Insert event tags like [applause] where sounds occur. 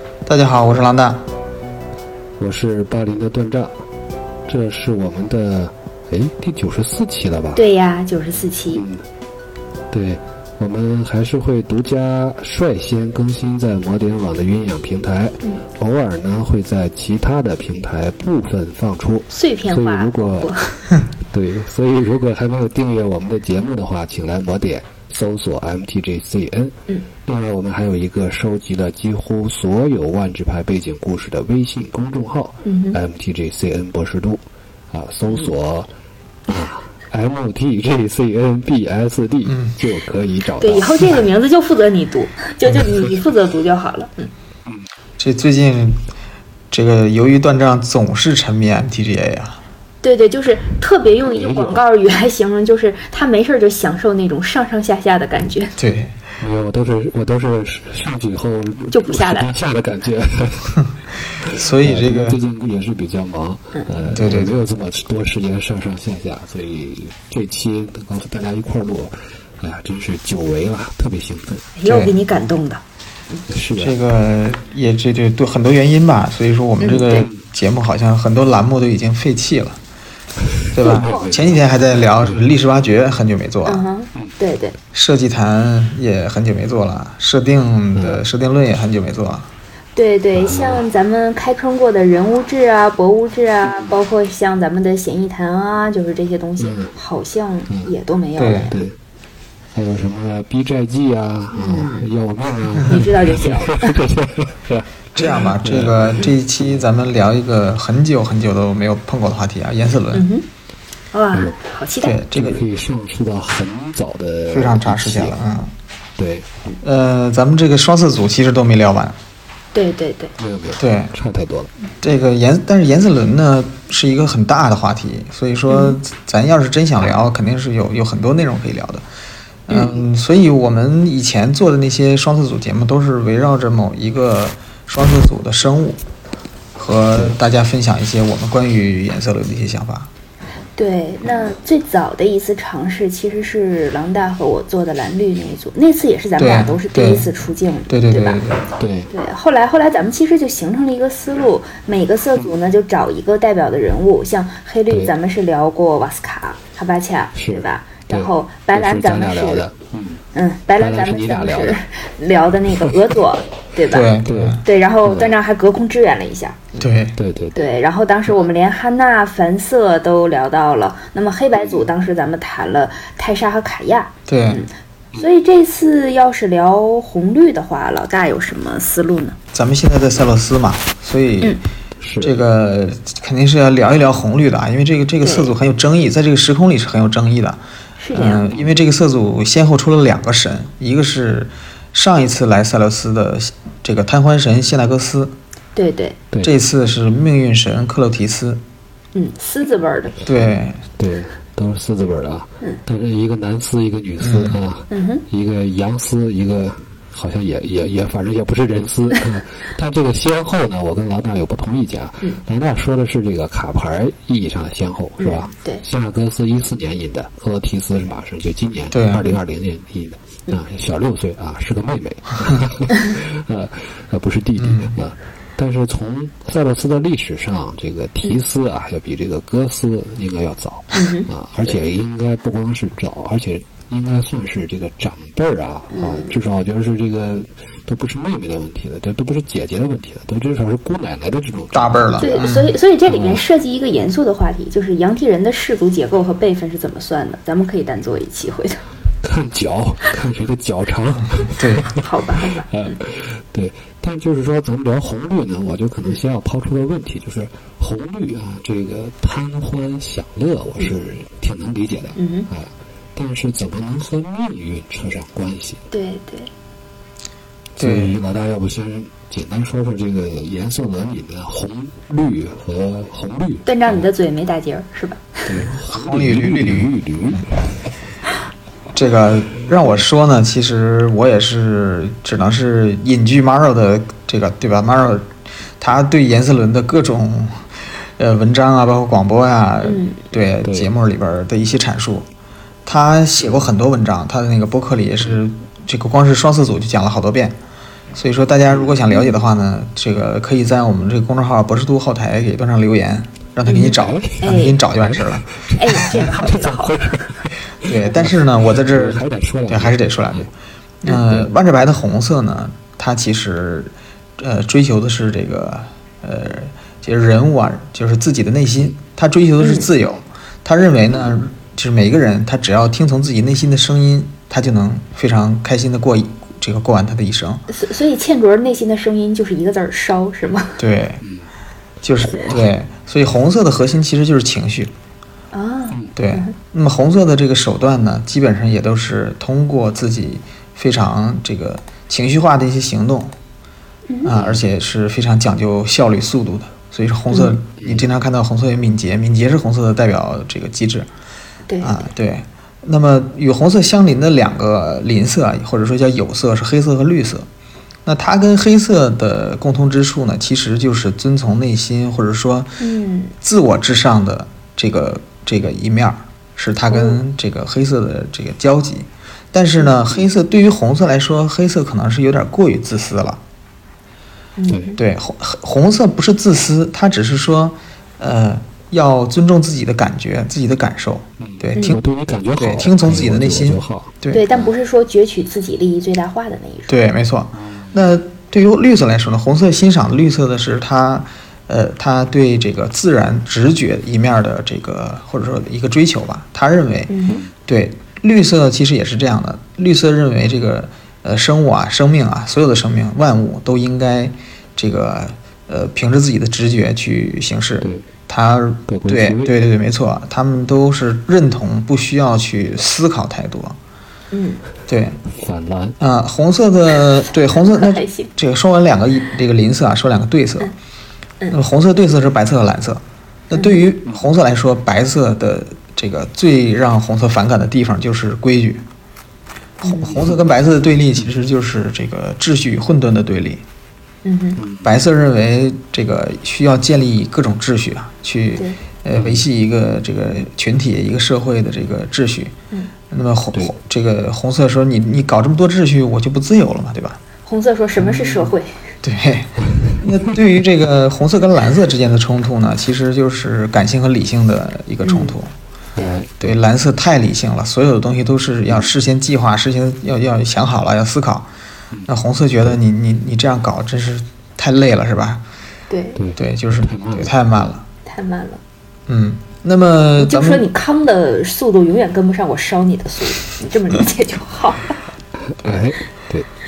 大家好，我是狼蛋。我是巴林的断杖，这是我们的哎第九十四期了吧？对呀，九十四期，嗯对，我们还是会独家率先更新在魔点网的云养平台，偶尔呢会在其他的平台部分放出。碎片化所以如果播，对，所以如果还没有订阅我们的节目的话，请来魔点搜索 MTGCN。嗯，另外我们还有一个收集了几乎所有万智牌背景故事的微信公众号，嗯 MTGCN 博士都，啊，搜索啊 MTGCNBSD 就可以找到。对，以后这个名字就负责你 [laughs] 读，就就你你负责读就好了。嗯，这最近这个由于断账总是沉迷 MTGA 啊，对对，就是特别用一句广告语来形容，就是他没事儿就享受那种上上下下的感觉。对，没有，我都是我都是上去以后就不下来时间 [laughs] 下的感觉。所以这个呃最近也是比较忙，呃，对对对没有这么多时间上上下下，所以这期能够和大家一块儿录，哎呀，真是久违了，特别兴奋。又对给你感动的，是的，这个也这这对很多原因吧，所以说我们这个节目好像很多栏目都已经废弃了，对吧？前几天还在聊历史挖掘，很久没做嗯了，哼，对对，设计坛也很久没做了，设定的设定论也很久没做了。对对，嗯像咱们开坑过的人物志啊、博物志啊，嗯包括像咱们的显异谈啊，就是这些东西，好像也都没有了嗯对。对，还有什么 B 债记啊，嗯，要命啊，你知道就 [laughs] 行。这些是吧这样吧，这个这一期咱们聊一个很久很久都没有碰过的话题啊，颜色轮。嗯哼，哇，嗯好期待对！，这个可以上溯到很早的非常长时间了一期啊。对，呃，咱们这个双色组其实都没聊完。对对对，没有没有，对差太多了。这个颜，但是颜色轮呢是一个很大的话题，所以说咱要是真想聊，肯定是有有很多内容可以聊的。嗯，所以我们以前做的那些双色组节目都是围绕着某一个双色组的生物，和大家分享一些我们关于颜色轮的一些想法。对，那最早的一次尝试其实是狼大和我做的蓝绿那一组，那次也是咱们对俩都是第对一次出镜，对对对吧对？对。对，对，后来后来咱们其实就形成了一个思路，每个色组呢就找一个代表的人物，像黑绿嗯对咱们是聊过瓦斯卡、哈巴恰，是对吧？对然后白蓝这是咱咱们俩聊是的，，嗯，嗯，白蓝白蓝咱是们你咱俩们是聊的 [laughs] 聊的那个俄佐，对吧？对对对，然后段章还隔空支援了一下，对对对对，对，然后当时我们连汉娜、凡瑟都聊到了，那么黑白嗯组当时咱们谈了泰莎和卡亚，对，所以这次要是聊红绿的话，老大有什么思路呢？咱们现在在塞勒斯嘛，所以是这个肯定是要聊一聊红绿的啊，因为这个这个对色组很有争议，在这个时空里是很有争议的。是这样嗯，因为这个色组先后出了两个神，一个是上一次来塞勒斯的这个贪欢神谢纳戈斯，对对，对这次是命运神克洛提斯。嗯，狮子味儿的，对对，都是四字辈儿的啊，嗯但是一个男司，一个女司啊，一个阳司，一个好像也也也，反正也不是人司。嗯但这个先后呢，我跟老大有不同意见啊。嗯老大说的是这个卡牌意义上的先后，是吧嗯？对希腊格斯一四年印的，克罗提斯是马上就今年对啊二零二零年印的。啊，小六岁啊，是个妹 [laughs] 妹，呃，呃，不是弟弟嗯啊。但是从塞勒斯的历史上，这个提斯啊，要比这个戈斯应该要早啊，而且应该不光是早，而且应该算是这个长辈儿啊啊，至少我觉得是这个都不是妹妹的问题了，这都不是姐姐的问题了，都至少是姑奶奶的这种大辈儿了对，所以所以这里面涉及一个严肃的话题，就是羊蹄人的氏族结构和辈分是怎么算的，咱们可以单做一期回头，看脚，看谁的脚长。对，好吧，好吧，呃， [laughs] 对，但就是说，咱们聊红绿呢，我就可能先要抛出个问题，就是红绿啊，这个贪欢享乐，我是挺能理解的，嗯啊、但是怎么能和命运扯上关系？对对，对所以老大，要不先简单说说这个颜色轮里的红绿和红绿，啊段章你的嘴没打结儿是吧？对，红绿绿绿绿绿，这个让我说呢，其实我也是只能是隐居 Maro 的这个对吧？Maro 他对颜色轮的各种呃文章啊，包括广播呀、嗯对对节目里边的一些阐述。他写过很多文章，他的那个播客里也是这个光是双色组就讲了好多遍。所以说，大家如果想了解的话呢，这个可以在我们这个公众号“博士都”后台给段上留言，让他给你找，让他给你找就完事儿了。哎，这个好，这个好，对，但是呢，我在这儿嗯还得说两句嗯对，还是得说两句。呃，万智牌的红色呢，它其实呃追求的是这个呃，就是人物啊，就是自己的内心，他追求的是自由。嗯他认为呢，就是每一个人，他只要听从自己内心的声音，他就能非常开心的过一这个过完他的一生。所所以倩卓内心的声音就是一个字儿烧，是吗？对，嗯就是对，所以红色的核心其实就是情绪。啊，对，那么红色的这个手段呢，基本上也都是通过自己非常这个情绪化的一些行动，啊，而且是非常讲究效率速度的。所以说红色，你经常看到红色有敏捷，敏捷是红色的代表这个机制对，啊，对。那么与红色相邻的两个邻色啊，或者说叫有色，是黑色和绿色。那它跟黑色的共通之处呢，其实就是遵从内心，或者说嗯，自我至上的这个这个一面儿，是它跟这个黑色的这个交集。但是呢，黑色对于红色来说，黑色可能是有点过于自私了。嗯对，对，红红色不是自私，它只是说，呃，要尊重自己的感觉、自己的感受。对，嗯我听对你感觉好哎对，听从自己的内我心就好。对，但不是说攫取自己利益最大化的那一种。对，没错。那对于绿色来说呢，红色欣赏绿色的是它，呃，它对这个自然直觉一面的这个或者说一个追求吧。他认为，嗯对绿色其实也是这样的。绿色认为这个呃生物啊、生命啊，所有的生命万物都应该这个呃凭着自己的直觉去行事对。他对各归对其位对对，没错，他们都是认同，不需要去思考太多。嗯，对，反蓝，啊，红色的对 [laughs] 红色，那还行这个说完两个一这个邻色啊，说两个对色。嗯那么红色对色是白色和蓝色。那对于红色来说，白色的这个最让红色反感的地方就是规矩。红红色跟白色的对立其实就是这个秩序与混沌的对立。嗯哼，白色认为这个需要建立各种秩序啊，去对呃维系一个这个群体、一个社会的这个秩序。嗯，那么红对红这个红色说你你搞这么多秩序，我就不自由了嘛，对吧？ [laughs] 红色说什么是社会？对。那对于这个红色跟蓝色之间的冲突呢，其实就是感性和理性的一个冲突。嗯哎，对，蓝色太理性了，所有的东西都是要事先计划，事先要要想好了，要思考。那红色觉得你你你这样搞真是太累了，是吧？对，对，对，就是太慢了对太慢了。太慢了。嗯，那么就咱说你们康的速度永远跟不上我烧你的速度，你这么理解就好了。 [laughs] 哎，对，